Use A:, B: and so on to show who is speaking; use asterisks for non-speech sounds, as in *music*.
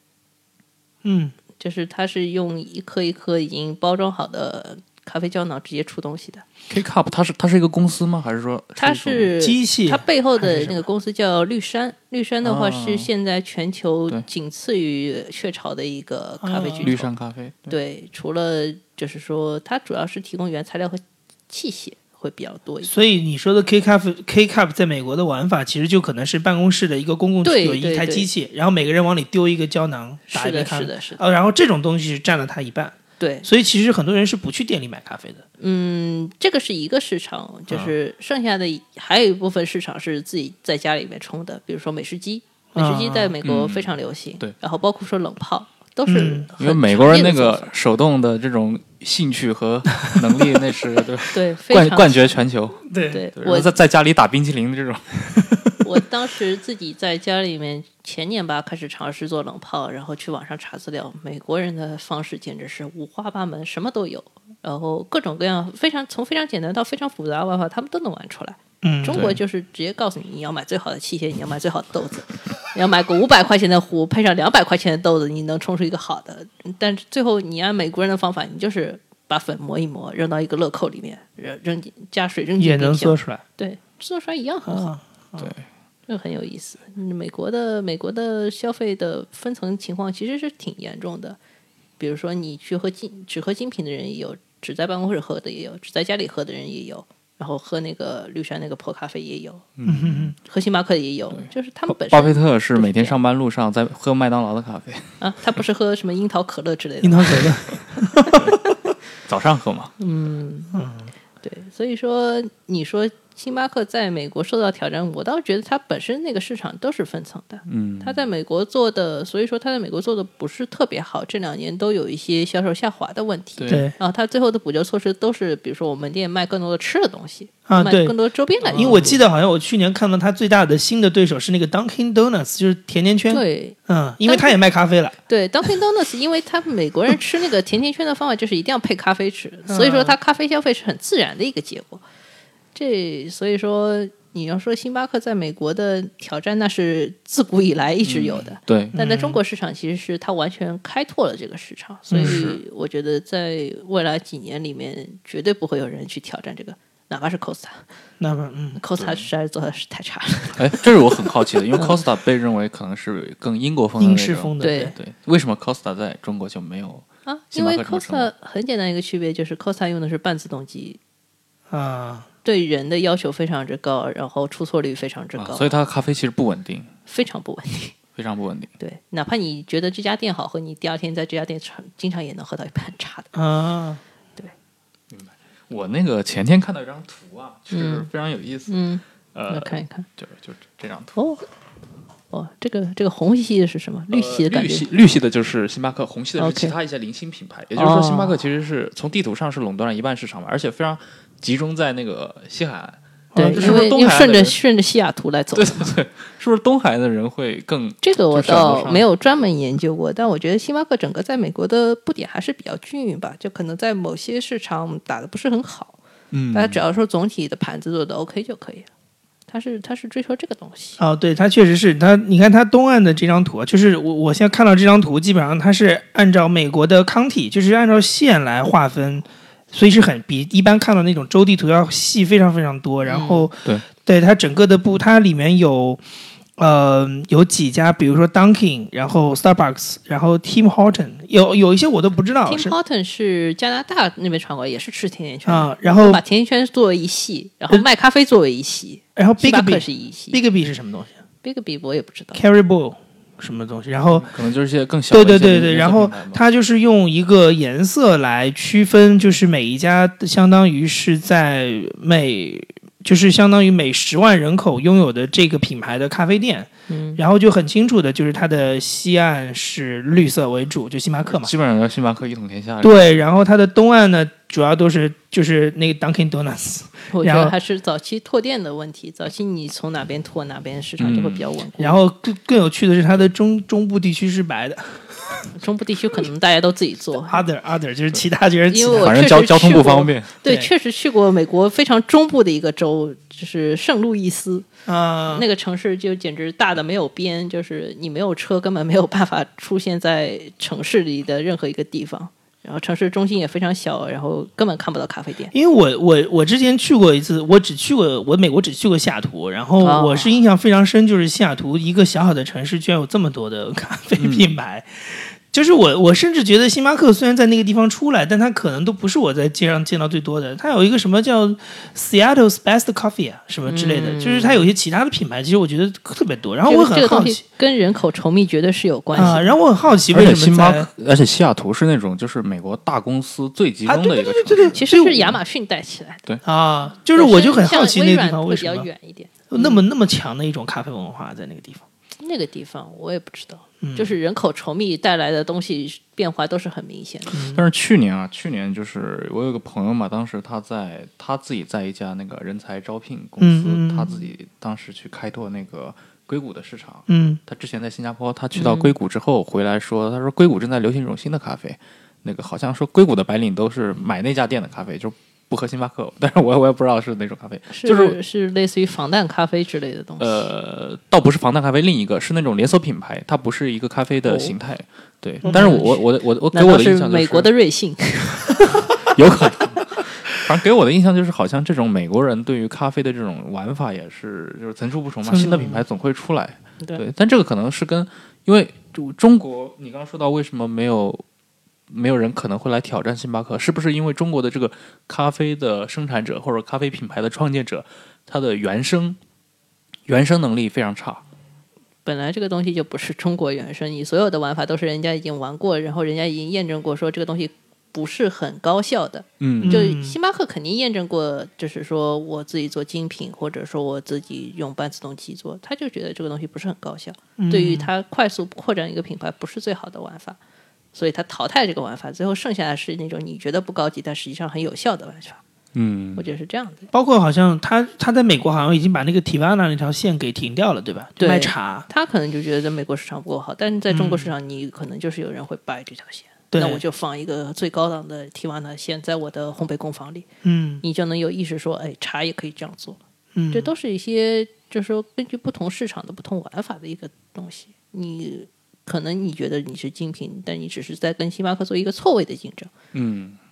A: 嗯，
B: 就是它是用一颗一颗已经包装好的咖啡胶囊直接出东西的。
C: K Cup 它是它是一个公司吗？还是说
B: 它
C: 是
B: 是
A: 机器
B: 它背后
A: 还是
B: 的
A: 什
B: 那
A: 么
B: 个公司叫绿山，绿山的话
C: 啊
B: 是现在全球
C: 对
B: 仅次于雀巢的一个咖啡巨
A: 啊
C: 一
B: 头。
C: 种绿山咖啡？对
B: 对，除了就是说，它主要是提供原材料和器械会比较多一些。
A: 所以你说的 K cup K cup 在美国的玩法，其实就可能是办公室的一个公共
B: 对
A: 有一
B: 对
A: 台
B: 对
A: 机器，然后每个人往里丢一个胶囊，打
B: 是
A: 一杯
B: 的，
A: 咖
B: 是
A: 啡。
B: 的，是的，
A: 哦，然后这种东西是占了它一半，
C: 啊
B: 对，
A: 所以其实很多人是不去店里买咖啡的。
B: 嗯，这个是一个市场，
C: 啊
B: 就是剩下的还有一部分市场是自己在家里面冲的，比如说美式机，美式机
A: 啊
B: 在美国
C: 嗯
B: 非常流行，
C: 对
B: 然后包括说冷泡都是
A: 嗯
B: 很
C: 因为美国人那
B: 常见的做
C: 个
B: 法
C: 手动的这种兴趣和能力，那是对吧
B: 对非
C: 冠
B: 常
C: 冠绝全球。
A: 对
B: 对
C: 对，然
B: 我
C: 后在在家里打冰淇淋的这种，
B: 我当时自己在家里面前年吧开始尝试做冷泡，然后去网上查资料，美国人的方式简直是五花八门，什么都有，然后各种各样，非常从非常简单到非常复杂的玩法，他们都能玩出来。
A: 嗯，
B: 中国就是直接告诉你，你要买最好的器械，你要买最好的豆子， *laughs* 你要买个五百块钱的壶，配上两百块钱的豆子，你能冲出一个好的。但是最后你按美国人的方法，你就是把粉磨一磨，扔到一个乐扣里面，扔扔进加水扔进
A: 也
B: 冰
A: 能
B: 箱
A: 做，出来。
B: 对，做出来一样很好。
A: 啊，
B: 这很有意思。嗯美国的美国的消费的分层情况其实是挺严重的，比如说你去喝精只喝精品的人也有，只在办公室喝的也有，只在家里喝的人也有，然后喝那个绿山那个破咖啡也有，
A: 嗯，
B: 喝星巴克的也有，就是他们本
C: 巴
B: 身
C: 菲特是每天上班路上在喝麦当劳的咖啡，
B: 啊，他不是喝什么樱桃可乐之类的
A: 樱，桃可乐，
C: 早上喝嘛。
B: 对，所以说你说星巴克在美国受到挑战，我倒觉得它本身那个市场都是分层的。嗯，它在美国做的，所以说它在美国做的不是特别好，这两年都有一些销售下滑的问题。
C: 对
A: 对。
B: 然后它最后的补救措施都是，比如说我门店卖更多的吃的东西，
A: 啊
B: 卖
A: 对
B: 更多周边来源。
A: 因为我记得好像我去年看到他最大的新的对手是那个 Dunkin' Donuts，就是甜甜圈。，
B: 对
A: 嗯，因为他也卖咖啡了。
B: 对，Dunkin' Donuts，因为他们美
C: *laughs*
B: 国人吃那个甜甜圈的方法就是一定要配咖啡吃，
C: 嗯
B: 所以说它咖啡消费是很自然的一个结果。这所以说你要说星巴克在美国的挑战，那是自古以来一直有的。
C: 对，
B: 但在中国市场，其实是它完全开拓了这个市场，
C: 嗯
B: 所以我觉得在未来几年里面，绝对不会有人去挑战这个，哪怕是 Costa，Costa
A: 那么，嗯，
B: 实在是做的是太差了。
C: 哎，这是我很好奇的，因为 Costa 被认为可能是更英国风的那
A: 英
C: 种
A: 式风的，
B: 对
C: 对，为什么 Costa 在中国就没有？
B: 啊，
C: 星
B: 因
C: 巴克
B: 为
C: 这么成功
B: Costa 很简单一个区别就是 Costa 用的是半自动机，
A: 啊，
B: 对人的要求非常之高，然后出错率非常之高，
C: 啊、所以它的咖啡其实不稳定，
B: 非常不稳定。
C: 非常不稳定。
B: 对，哪怕你觉得这家店好喝，你第二天在这家店常经常也能喝到一盘差的。
A: 啊，
C: 我那个前天看到一张图啊，就是非常有意思，
B: 嗯，
C: 呃
B: 我，看一看。
C: 就是就是这张图，
B: 哦，哦，这个这个红系的是什么？绿系的
C: 呃
B: 感
C: 绿
B: 觉
C: 系。绿系的就是星巴克，红系的是
B: OK
C: 其他一些零星品牌。也
A: 哦
C: 就是说，星巴克其实是从地图上是垄断了一半市场嘛，而且非常集中在那个西海岸。
B: 对，
C: 啊就是
B: 因为
C: 东
B: 因为
C: 海岸
B: 顺
C: 的
B: 着
C: 人
B: 顺着西雅图来走
C: 对。对对，是不是东海岸的人会更
B: 这个我
C: 就选择
B: 倒
C: 上
B: 没有专门研究过，但我觉得星巴克整个在美国的布点还是比较均匀吧，就可能在某些市场打的不是很好，
C: 嗯
B: 大家只要说总体的盘子做的 OK 就可以了。它是它是追求这个东西，
A: 哦，对，它确实是它。你看它东岸的这张图啊，就是我我现在看到这张图，基本上它是按照美国的 county，就是按照县来划分，所以是很比一般看到那种州地图要细非常非常多。然后，
C: 对
A: 对，它整个的布，它里面有。呃，有几家，比如说 Dunkin，然后 Starbucks，然后 Tim Horton，有有一些我都不知道
B: Tim
A: 是
B: Horton 是加拿大那边传过来，也是吃甜甜圈的
A: 啊。然后
B: 把，甜甜圈作为一系，然后卖咖啡作为一系，
A: 然后
B: 星
A: Big
B: 巴克
A: B
B: 是一系
A: Big B 是什么东西
B: ，Big B 我也不知道。
A: ？Carry Bowl 什么东西？然后
C: 可能就是一些更小的
A: 对
C: 一些
A: 对对
C: 零
A: 对，
C: 零
A: 然
C: 碎
A: 后
C: 品牌吧
A: 它就是用一个颜色来区分，就是每一家相当于是在每就是相当于每十万人口拥有的这个品牌的咖啡店，
B: 嗯，
A: 然后就很清楚的就是它的西岸是绿色为主，就星巴克嘛。
C: 基本上要星巴克一统天下。
A: 对，然后它的东岸呢，主要都是就是那个 Dunkin' Donuts，
B: 我觉
A: 然
B: 得
A: 后
B: 还是早期拓店的问题，早期你从哪边拓哪边市场就会比较稳固。
A: 嗯然后更更有趣的是它的中中部地区是白的，
B: 中部地区可能大家都自己做
A: ，other other 就是其他就是其
B: 因为
A: 他
B: 我
C: 反
B: 确
C: 正
B: 实
C: 交交通
B: 去
C: 不
B: 过
C: 方便，
B: 对，
A: 对
B: 确实去过美国非常中部的一个州，就是圣路易斯、
A: 啊
B: 那个城市，就简直大的没有边，就是你没有车根本没有办法出现在城市里的任何一个地方。然后城市中心也非常小，然后根本看不到咖啡店。
A: 因为我我我之前去过一次，我只去过我美国只去过西雅图，然后
B: 哦
A: 我是印象非常深，就是西雅图一个小小的城市居然有这么多的咖啡品牌，
B: 嗯
A: 就是我我甚至觉得星巴克虽然在那个地方出来，但它可能都不是我在街上见到最多的，它有一个什么叫 Seattle's Best Coffee 啊什么之类的，就是它有一些其他的品牌，其实我觉得特别多，然后
B: 嗯这
A: 我
B: 个
A: 很
B: 这个
A: 好
B: 东
A: 奇
B: 西跟人口稠密绝对是有关系的。
A: 啊，然后我很好奇
C: 而
A: 为
C: 且
A: 什
C: 星
A: 么
C: 巴
A: 在
C: 克，而且西雅图是那种就是美国大公司最集
A: 啊
C: 中的
A: 对
C: 一个城市。
A: 对对，
B: 其实是亚马逊带起来的，
A: 啊，就是我就很好奇
B: 像
A: 那
B: 微
A: 个地
B: 软
A: 方
B: 会
A: 为
B: 比较
A: 什么
B: 远嗯一点。
A: 那么那么强的一种咖啡文化在那个地方。嗯
B: 那个地方我也不知道，就是人口稠密带来的东西变化都是很明显的。
C: 但是去年啊，去年就是我有个朋友嘛，当时他在他自己在一家那个人才招聘公司，
A: 嗯嗯嗯
C: 他自己当时去开拓那个硅谷的市场。
A: 嗯
C: 他之前在新加坡，他去到硅谷之后回来说，他说硅谷正在流行一种新的咖啡，那个好像说硅谷的白领都是买那家店的咖啡，就不喝星巴克。但是我我也不知道是哪种咖啡，
B: 是
C: 就是
B: 是类似于防弹咖啡之类的东西。
C: 呃，倒不是防弹咖啡，另一个是那种连锁品牌，它不是一个咖啡的形态。对，但是我我我的我的我给
B: 哦嗯难道
C: 我的
B: 是
C: 印象就是
B: 美国的瑞幸？
C: 有可能。反正给我的印象就是，好像这种美国人对于咖啡的这种玩法也是就是层出不穷嘛，
A: 层出
C: 新的
A: 不穷
C: 品牌总会出来。
B: 对
C: 对，但这个可能是跟因为就中国，你刚刚说到为什么没有没有人可能会来挑战星巴克，是不是因为中国的这个咖啡的生产者或者咖啡品牌的创建者，他的原生原生能力非常差？
B: 本来这个东西就不是中国原生，你所有的玩法都是人家已经玩过，然后人家已经验证过，说这个东西不是很高效的。
C: 嗯
B: 就
A: 嗯
B: 星巴克肯定验证过，就是说我自己做精品，或者说我自己用半自动机做，他就觉得这个东西不是很高效，
A: 嗯
B: 对
C: 嗯
B: 于他快速扩展一个品牌不是最好的玩法，所以他淘汰这个玩法，最后剩下的是那种你觉得不高级，但实际上很有效的玩法。
C: 嗯
B: 我觉得是这样的。
A: 包括好像他他在美国好像已经把那个 Tivana 那条线给停掉了，对吧？
B: 对
A: 卖茶，
B: 他可能就觉得美国市场不够好，但是在中国市场，你可能就是有人会掰这条线。
A: 对，
B: 那我就放一个最高档的提瓦纳线在我的烘焙工坊里，
A: 嗯
B: 你就能有意识说，哎，茶也可以这样做。
A: 嗯，
B: 这都是一些就是说根据不同市场的不同玩法的一个东西。你可能你觉得你是精品，但你只是在跟星巴克做一个错位的竞争。
C: 嗯，